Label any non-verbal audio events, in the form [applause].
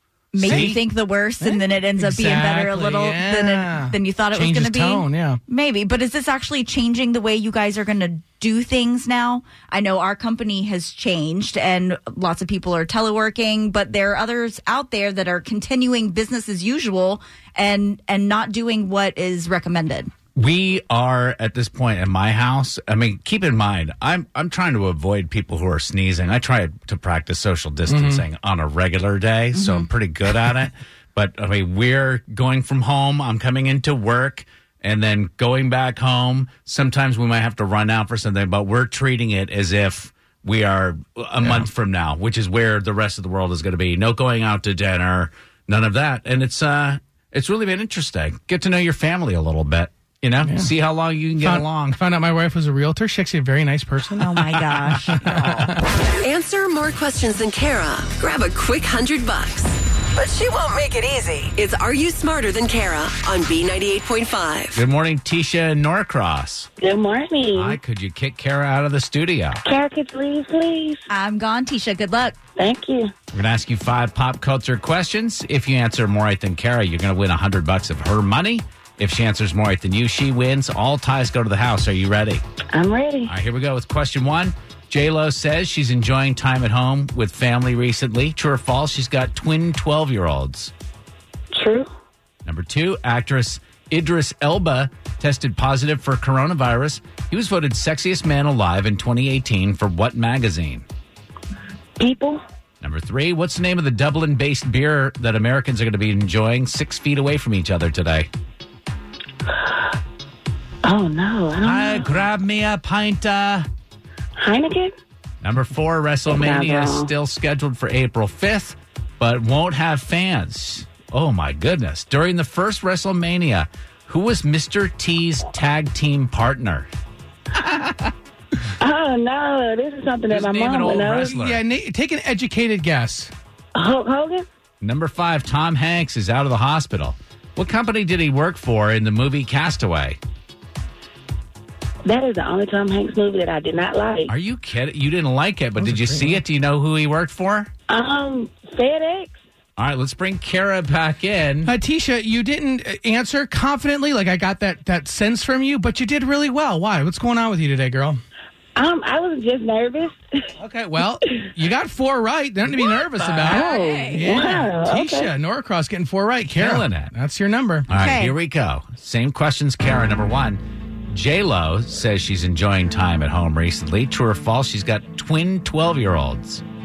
Maybe See? think the worst, and then it ends up being better a Exactly, little than it, than you thought it Changes was going to be. tone, yeah. Maybe, but is this actually changing the way you guys are going to do things now? I know our company has changed, and lots of people are teleworking, but there are others out there that are continuing business as usual and and not doing what is recommended. We are at this point in my house. I mean, keep in mind, I'm I'm trying to avoid people who are sneezing. I try to practice social distancing on a regular day, so I'm pretty good at it. [laughs] But I mean, we're going from home. I'm coming into work and then going back home. Sometimes we might have to run out for something, but we're treating it as if we are a month from now, which is where the rest of the world is going to be. No going out to dinner, none of that. And it's uh it's really been interesting. Get to know your family a little bit. You know, see how long you can get Found, along. found out my wife was a realtor. She's actually a very nice person. Oh my gosh. [laughs] Oh. Answer more questions than Kara. Grab a quick hundred bucks. But she won't make it easy. It's Are You Smarter Than Kara on B98.5. Good morning, Tisha and Norcross. Good morning. Hi, could you kick Kara out of the studio? Kara, could you leave, please? I'm gone, Tisha. Good luck. Thank you. We're going to ask you five pop culture questions. If you answer more right than Kara, you're going to win a hundred bucks of her money. If she answers more right than you, she wins. All ties go to the house. Are you ready? I'm ready. All right, here we go with question one. J Lo says she's enjoying time at home with family recently. True or false? She's got twin 12 year olds. True. Number two, actress Idris Elba tested positive for coronavirus. He was voted sexiest man alive in 2018 for what magazine? People. Number three, what's the name of the Dublin based beer that Americans are going to be enjoying six feet away from each other today? Oh, no. I don't I know. grab me a pint. Uh, Heineken? Number four, WrestleMania is still scheduled for April 5th, but won't have fans. Oh my goodness. During the first WrestleMania, who was Mr. T's tag team partner? [laughs] Oh, no. This is something that my name an mom old would know. wrestler. Yeah, na- take an educated guess. Hulk Hogan? Number five, Tom Hanks is out of the hospital. What company did he work for in the movie Castaway? That is the only Tom Hanks movie that I did not like. Are you kidding? You didn't like it, but did you see it? Do you know who he worked for? Um, FedEx? All right, let's bring Kara back in. Uh, Tisha, you didn't answer confidently. Like I got that that sense from you, but you did really well. Why? What's going on with you today, girl? Um, I was just nervous. Okay, well, you got four right. Nothing to be nervous about. Oh, Yeah, wow. Tisha Okay. Norcross getting four right. Kara, Killing it. That's your number. All right, Okay. here we go. Same questions, Kara. Number one. J Lo says she's enjoying time at home recently. True or false? She's got twin 12 year olds.